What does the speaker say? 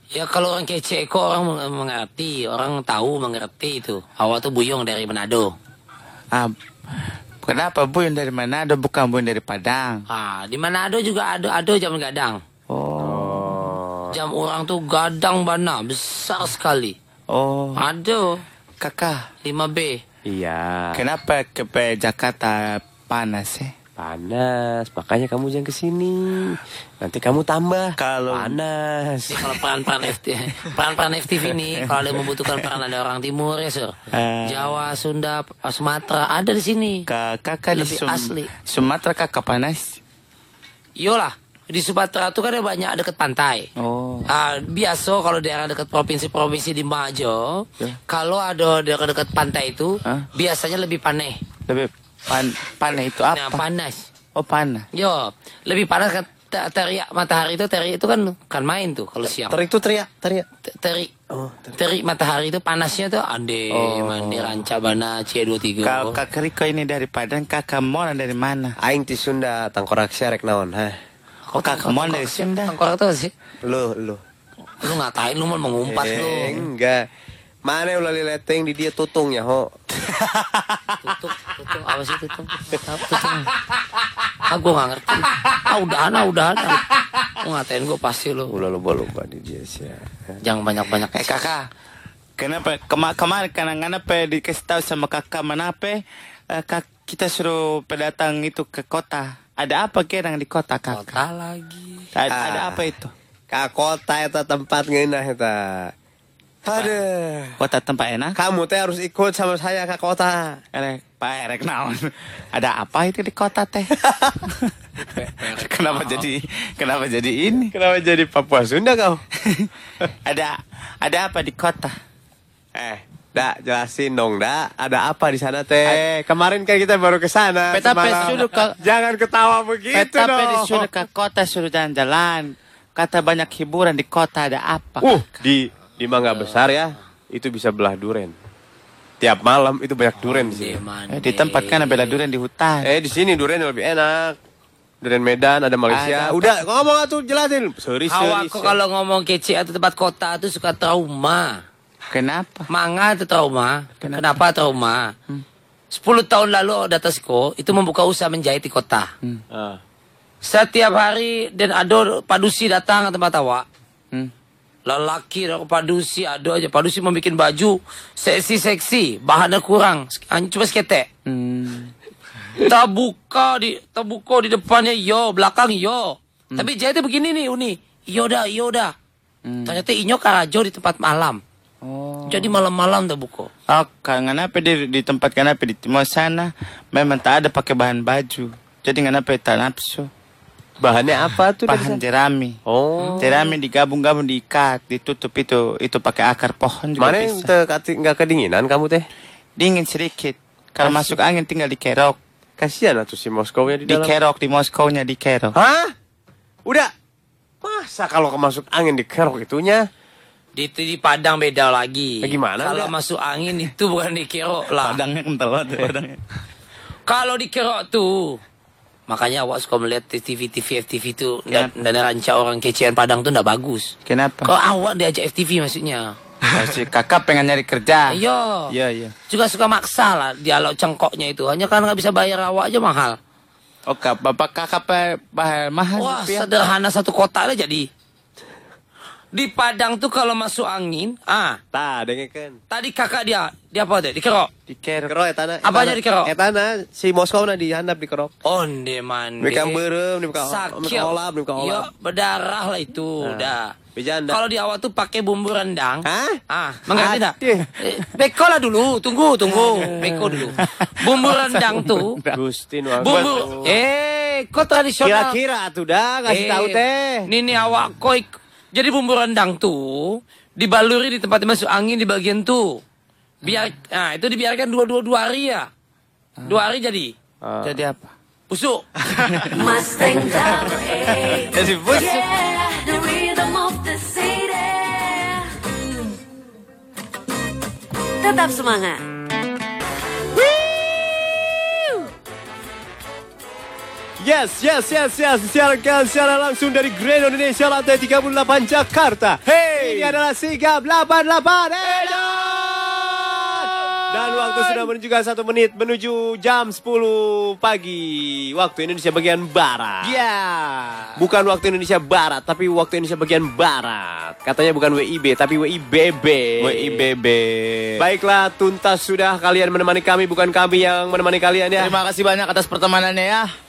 Ya kalau orang kece kok orang meng- mengerti, orang tahu mengerti itu. Awal tuh buyong dari Manado. Ah, kenapa Buyung dari mana? Ada bukan Buyung dari Padang. Ah, di Manado juga ada ada jam gadang. Oh. Jam orang tuh gadang bana besar sekali. Oh, Ada kakak. 5B. Iya. Kenapa ke ke Jakarta panas ya? Panas, makanya kamu jangan kesini. Nanti kamu tambah. Kalau- Jadi panas. kalau peran-peran FTV, peran-peran FTV ini kalau ada yang membutuhkan peran ada orang timur ya, Sur. Eh. Jawa, Sunda, Sumatera ada di sini. Kakak kan di Lebih Sum- asli. Sumatera kakak panas. Yolah, di Sumatera tuh kan ada banyak deket pantai. Oh. Ah, biasa kalau daerah dekat provinsi-provinsi di Majo, kalau ada dekat-dekat pantai itu biasanya lebih panas. Lebih pan panah itu apa? Nah, panas. Oh, panah. Yo, lebih panas kan te- teriak matahari itu teriak itu kan kan main tuh kalau siang. Terik itu teriak, teriak. Terik. Terik matahari itu panasnya tuh ande Oh. mandi rancabana C23. Kau kakak Riko ini dari Padang, kakak Mona dari mana? Aing di Sunda, tangkorak rek naon, ha. Kok kakak Mona dari Sunda? Tangkorak tuh sih. Lu, lu. Lu ngatain lu mau mengumpat lu. Eh, Enggak. Mana ulah lileteng di dia tutung ya, ho. Tutung, apa sih tutung? Apa tutung? Ah, gue gak ngerti. Ah, udahan, ah, udahan. ah. Lu ngatain gue pasti lu. Ulah loba-loba di dia sih. ya. Jangan banyak-banyak. Eh, kakak. Kenapa kema kemarin kan karena kenapa ya, dikasih tahu sama kakak Manape eh, kak, kita suruh pendatang itu ke kota. Ada apa kirang di kota kakak? Kota lagi. Ada, Ah. ada apa itu? Ka kota eta tempat ngeunah eta. Aduh. Kota tempat enak. Kamu teh harus ikut sama saya ke kota. Erek, Pak Erek naon. Ada apa itu di kota teh? kenapa jadi kenapa jadi ini? Kenapa jadi Papua Sunda kau? ada ada apa di kota? Eh, dak jelasin dong, dak. Ada apa di sana teh? Kemarin kan kita baru ke sana. Peta pe semalam. suruh ke Jangan ketawa begitu peta pe Gitu dong. disuruh ke kota suruh jalan-jalan. Kata banyak hiburan di kota ada apa? Uh, di di Mangga Besar ya, itu bisa belah duren. Tiap malam itu banyak duren di sini. Eh, di tempat kan bela durian di hutan. Eh, di sini duren lebih enak. Duren Medan ada Ada. Malaysia. Udah ngomong atuh jelasin. Seri Awak seri. kok kalau ngomong kece atau tempat kota tuh suka trauma. Kenapa? Manga itu trauma. Kenapa, trauma? 10 tahun lalu Datasco itu membuka usaha menjahit di kota. Ah. Setiap hari dan ada padusi datang ke tempat awak. Hmm. Lelaki ada padusi ada aja padusi membuat baju seksi-seksi, bahannya kurang, hanya cuma seketek. Hmm. Terbuka di terbuka di depannya yo, belakang yo. Tapi jahitnya begini nih Uni. Yo dah, yo dah. Ternyata Inyo Karajo di tempat malam. Oh. Jadi malam-malam terbuka. Oh, kenapa di, di tempat kenapa di timur sana memang tak ada pakai bahan baju. Jadi kenapa tak nafsu? Bahannya apa tuh? dari Bahan sana? jerami. Oh. Jerami digabung-gabung diikat, ditutup itu itu pakai akar pohon juga Mana yang bisa. teu kati- nggak kedinginan kamu teh? Dingin sedikit. Kalau masuk angin tinggal dikerok. Kasihan atuh si Moskownya di dalam. Dikerok di Moskownya dikerok. Hah? Udah. Masa kalau masuk angin dikerok itunya? Di, di Padang beda lagi. Ya, gimana, Kalau Mbak? masuk angin itu bukan dikerok lah. Padangnya kental banget, padangnya. Kalau dikerok tuh. Makanya awak suka melihat di TV TV FTV itu dan, dan ranca orang kecehan Padang tuh ndak bagus. Kalau Kenapa? awak diajak FTV maksudnya. Oh, si kakak pengen nyari kerja. Ayo. Iya, iya. Juga suka maksa lah dialog cengkoknya itu. Hanya karena nggak bisa bayar awak aja mahal. Oke, Oh, bapak kakak pe- Iya. bahar mahal. Wah rupiah. sederhana satu kota aja jadi. Di Padang tuh kalau masuk angin, ah Tah, dengekeun. tadi kakak dia dia apa tuh dikerok. Dikerok. Kero etana. Apanya dikerok? Etana Ya, si Moskow na dihandap dikerok. Onde mandi. Mereka berem, mereka- mereka olap, mereka olap. eh. Iya, berdarah lah itu, udah. Bejan dah. Kalau di awal tuh pakai bumbu rendang. Hah? Ah, mengerti Ah, tak? dia. Eh, Beko lah dulu, tunggu, tunggu. Beko dulu. Bumbu rendang tuh. Nah. Gusti nu Bumbu. agung. Eh, kok tradisional? Eh, Kira-kira atuh dah kasih tahu teh. Nini awak koi. Jadi bumbu rendang tuh dibaluri di tempat masuk angin di bagian tuh. Biar nah itu dibiarkan dua dua dua hari ya. Dua hari jadi Ah. Jadi apa? busuk. Mustang Double A. Jadi bus. Yeah, the rhythm of the city. Tetap semangat. Yes, yes, yes, yes. Disiarkan secara langsung dari Grand Indonesia lantai 38 Jakarta. Hey, ini adalah sigap 88 Edan. Eh, Dan waktu sudah menunjukkan satu menit menuju jam 10 pagi waktu Indonesia bagian barat. Ya. Bukan waktu Indonesia Barat, tapi waktu Indonesia bagian Barat. Katanya bukan WIB, tapi WIBB. WIBB. Baiklah, tuntas sudah kalian menemani kami, bukan kami yang menemani kalian ya. Terima kasih banyak atas pertemanannya ya.